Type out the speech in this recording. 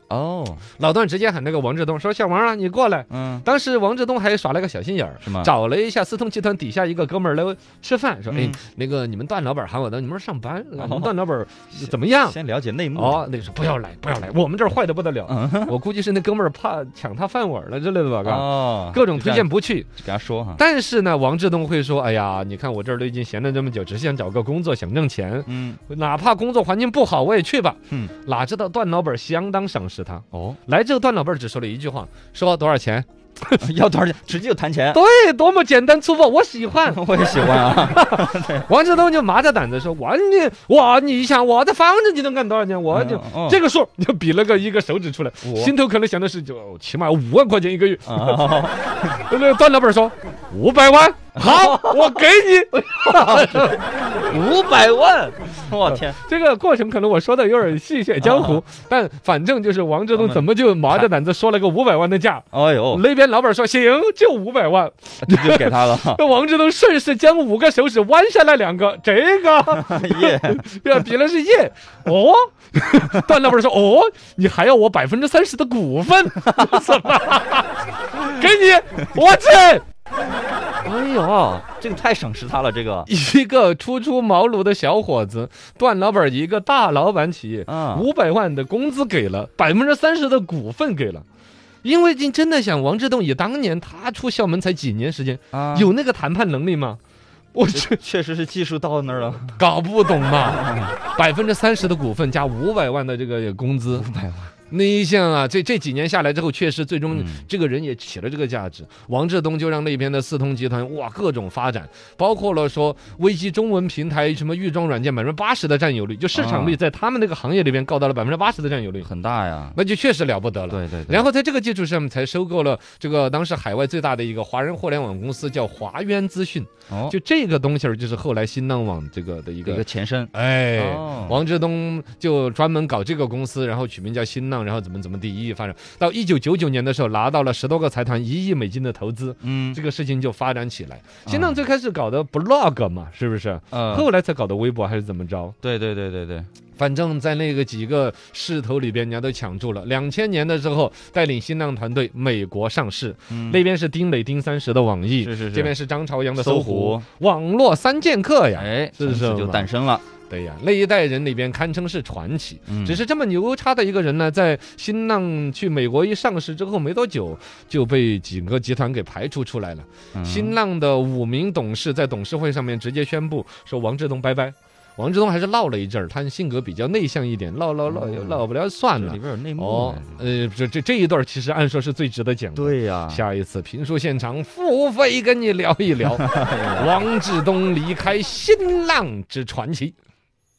哦，老段直接喊那个王志东说：“小王啊，你过来。”嗯，当时王志东还耍了个小心眼儿，是吗？找了一下四通集团底下一个哥们儿来吃饭，说：“哎啊嗯，那个你们段老板喊我到你们这儿上班，你哦们段老板怎么样？”先了解内幕哦，那个说不要来，不要来，我们这儿坏的不得了。 我估计是那哥们儿怕抢他饭碗了之类的吧，嘎嗯哦，啊各种就推这样荐不去。就给他说哈，但是呢，王志东会说：“哎呀，你看我这儿都已经闲了这么久，只是想找个工作，想挣钱，嗯， 哪怕工作环境不好，我也去吧。”嗯，哪知道段老板相当赏识他。哦，来这个段老板只说了一句话：“说多少钱要多少钱？直接就谈？” 钱，对，多么简单粗暴，我喜欢。 我也喜欢 啊，王志东就麻着胆子说：“我你我你想我的房子你能干多少钱？我就、嗯哦这个数，就比了个一个手指出来，五心头可能想的是就哦起码五万块钱一个月。哦 那个段老板说：“五百 万，好，我给你。五百万，我天，”这个过程可能我说的有点戏谑江啊湖，但反正就是王志东嗯怎么就麻着胆子说了个五百万的价？哎呦，那边老板说：“行，就五百万。”这就给他了， 那王志东顺势将五个手指弯下来两个，这个耶， 要比了是耶哦。段老板说：“哦，你还要我百分之三十的股份？我怎么？给你，我这哎呦，这个太省时他了，这个一个初出茅庐的小伙子，段老板一个大老板企业，啊，五百万的工资给了，百分之三十的股份给了。”因为你真的想，王志栋以当年他出校门才几年时间，啊有那个谈判能力吗？我这确实是技术到那儿了，搞不懂嘛，百分之三十的股份加五百万的这个工资，五百万，你想啊，这这几年下来之后，确实最终嗯这个人也起了这个价值。王志东就让那边的四通集团哇各种发展，包括了说危机中文平台什么预装软件百分之八十的占有率，就市场率啊在他们那个行业里边高达了百分之八十的占有率，很大呀。那就确实了不得了。对对对，然后在这个基础上，才收购了这个当时海外最大的一个华人互联网公司，叫华渊资讯。哦，就这个东西儿，就是后来新浪网这个的一一个个，前身，哎哦，王志东就专门搞这个公司，然后取名叫新浪，然后怎么怎么地一亿发展。到一九九九年的时候，拿到了十多个财团一亿美金的投资，嗯啊这，个事情就发展起来。新浪最开始搞的 blog 嘛，是不是？呃，后来才搞的微博还是怎么着？对对对对对，反正，在那个几个势头里边，人家都抢住了。两千年的时候，带领新浪团队美国上市，嗯那边是丁磊、丁三十的网易，是是是，这边是张朝阳的搜搜狐狐，网络三剑客呀。哎，是不是从此就嘛诞生了，对呀，那一代人里边堪称是传奇。嗯只是这么牛叉的一个人呢，在新浪去美国一上市之后没多久，就被几个集团给排除出来了。嗯新浪的五名董事在董事会上面直接宣布说王志东拜拜。王志东还是闹了一阵儿，他性格比较内向一点，闹闹闹哦闹不了算这了里。边有内幕哦啊，呃，这这这一段其实按说是最值得讲的。对呀，下一次评书现场付费跟你聊一 聊哎王志东离开新浪之传奇。